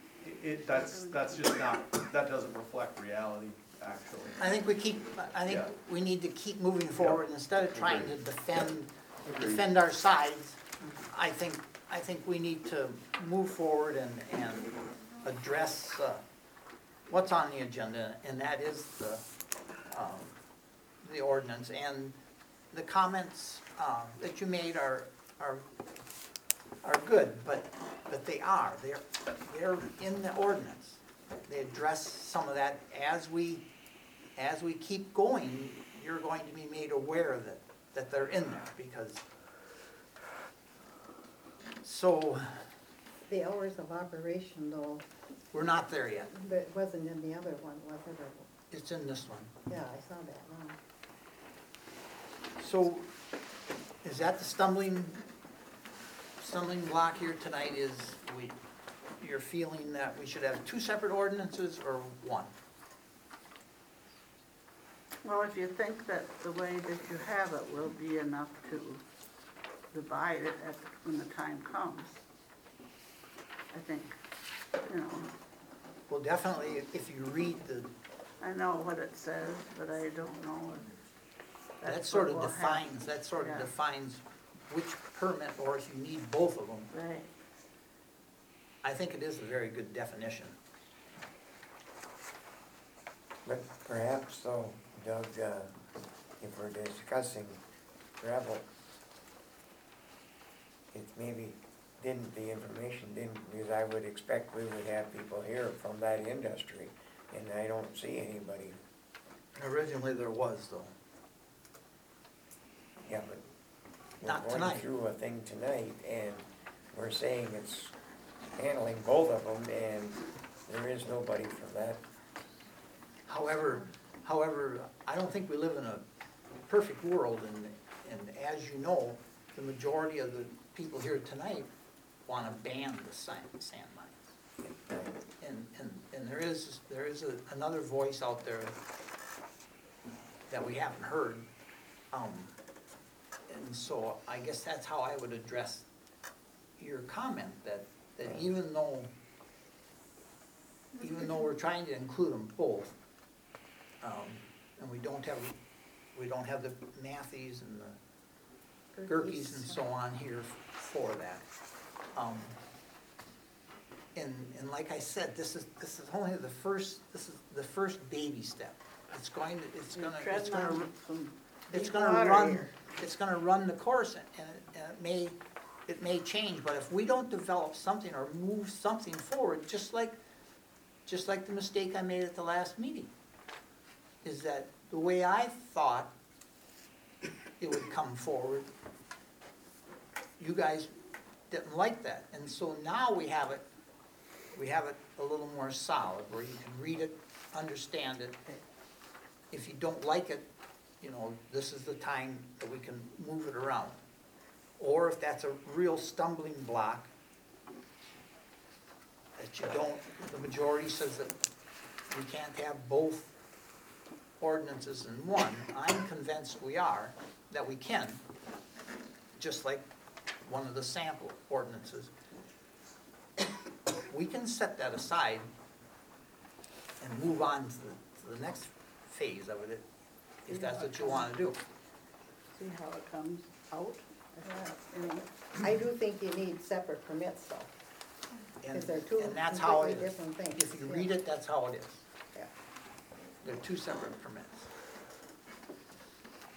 it, that's, that's just not, that doesn't reflect reality, actually. I think we keep, I think Yeah. we need to keep moving forward, instead of trying to defend, Agreed. defend our sides. I think, I think we need to move forward and, and address, uh, what's on the agenda, and that is the, um, the ordinance, and the comments, um, that you made are, are, are good, but, but they are, they're, they're in the ordinance. They address some of that as we, as we keep going, you're going to be made aware that, that they're in there, because, so, The hours of operation though, we're not there yet. but it wasn't in the other one, was it? Or- It's in this one. Yeah, I saw that now. So, is that the stumbling, stumbling block here tonight is we, you're feeling that we should have two separate ordinances or one? Well, if you think that the way that you have it will be enough to divide it at, when the time comes, I think, you know, Well, definitely, if you read the, I know what it says, but I don't know if that that's sort what of will happen. defines, that sort of Yeah. defines which permit, or if you need both of them. Right. I think it is a very good definition. But perhaps though, Doug, uh, if we're discussing gravel, it maybe didn't, the information didn't, because I would expect we would have people here from that industry, and I don't see anybody. Originally, there was though. Yeah, but Not we're going tonight. through a thing tonight, and we're saying it's handling both of them, and there is nobody from that. However, however, I don't think we live in a perfect world, and, and as you know, the majority of the people here tonight wanna ban the sand, sand mines. And, and, and there is, there is a- another voice out there that we haven't heard. Um, and so I guess that's how I would address your comment, that, that even though, even though we're trying to include them both, um, and we don't have, we don't have the Mathys and the Gerkeys and so on here for that. Um, And, and like I said, this is, this is only the first, this is the first baby step. It's going to, it's gonna, it's gonna, it's gonna run. It's gonna run the course and, it- and it may, it may change, but if we don't develop something or move something forward, just like, just like the mistake I made at the last meeting, is that the way I thought it would come forward, you guys didn't like that. And so now we have it, we have it a little more solid, where you can read it, understand it. If you don't like it, you know, this is the time that we can move it around. Or if that's a real stumbling block, that you don't, the majority says that we can't have both ordinances in one. I'm convinced we are, that we can, just like one of the sample ordinances. We can set that aside and move on to the, to the next phase of it, if that's what you wanna do. See how it comes out? You know, I do think you need separate permits though, And, because they're two and that's how it completely is. different things. If you read it, that's how it is. Yeah. They're two separate permits.